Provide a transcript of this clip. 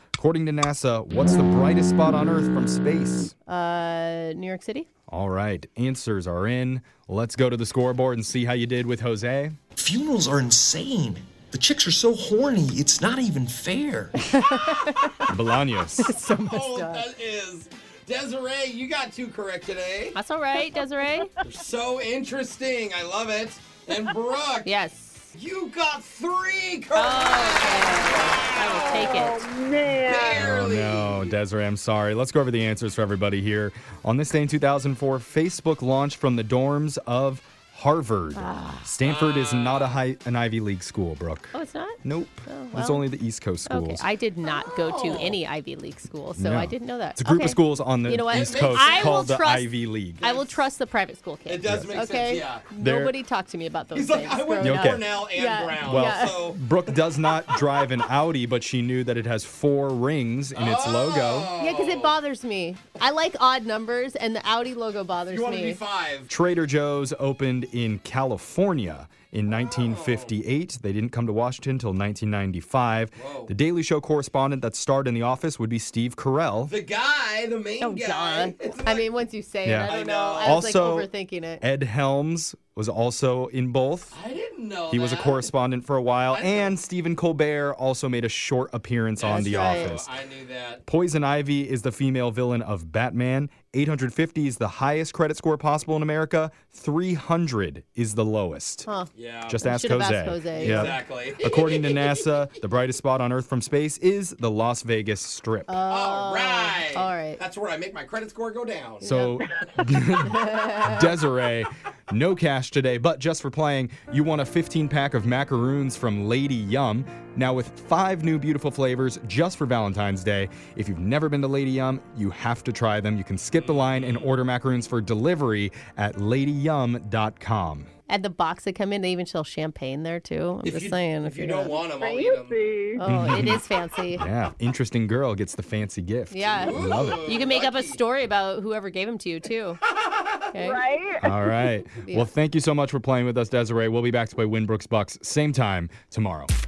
According to NASA, what's the brightest spot on Earth from space? Uh, New York City. All right, answers are in. Let's go to the scoreboard and see how you did with Jose. Funerals are insane. The chicks are so horny, it's not even fair. Bolaños. Oh, that is. Desiree, you got two correct today. That's all right, Desiree. So interesting. I love it. And Brooke, yes. you got three correct. Oh, I will take it. Man. oh Barely. no, Desiree, I'm sorry. Let's go over the answers for everybody here. On this day in 2004, Facebook launched from the dorms of Harvard. Stanford is not a high, an Ivy League school, Brooke. Ah. Oh, it's not? Nope. It's well. only the East Coast schools. Okay. I did not go to any Ivy League school, so No. I didn't know that. it's a group Okay. of schools on the You know what? East It makes Coast I will called the trust- Ivy League. I will trust the private school kids. It does make sense, Okay. yeah. They're- Nobody talked to me about those He's like, things. I went growing to up. Cornell and Yeah. Brown. Well, So, Brooke does not drive an Audi, but she knew that it has four rings in its logo. Oh. Yeah, because it bothers me. I like odd numbers, and the Audi logo bothers You want to be me. five. Trader Joe's opened in California in 1958. They didn't come to Washington until 1995. Whoa. The Daily Show correspondent that starred in The Office would be Steve Carell. The guy, the main Oh, guy. God. I mean, once you say Yeah. it, I I don't know. know. I was Also- like overthinking it. Ed Helms was also in both. I didn't know. He was a that. correspondent for a while, I know. and Stephen Colbert also made a short appearance on That's The right. Office. Oh, I knew that. Poison Ivy is the female villain of Batman. 850 is the highest credit score possible in America. 300 is the lowest. Yeah. Just ask should've Jose. asked Jose. Yeah. Exactly. According to NASA, the brightest spot on Earth from space is the Las Vegas Strip. Oh, all right. all right. That's where I make my credit score go down. so, Desiree, no cash today, but just for playing, you won a 15 pack of macaroons from Lady Yum. Now, with five new beautiful flavors just for Valentine's Day, if you've never been to Lady Yum, you have to try them. You can skip the line and order macaroons for delivery at ladyyum.com. At the box that come in, they even sell champagne there too. I'm if just you, saying. if you you're don't not- want them, I'll eat them. Crazy. Oh, it is fancy. Yeah, interesting girl gets the fancy gift. Yeah. Love it. You can make up a story about whoever gave them to you too. Okay. Right. All right. Well, thank you so much for playing with us, Desiree. We'll be back to play Winbrooks Bucks same time tomorrow.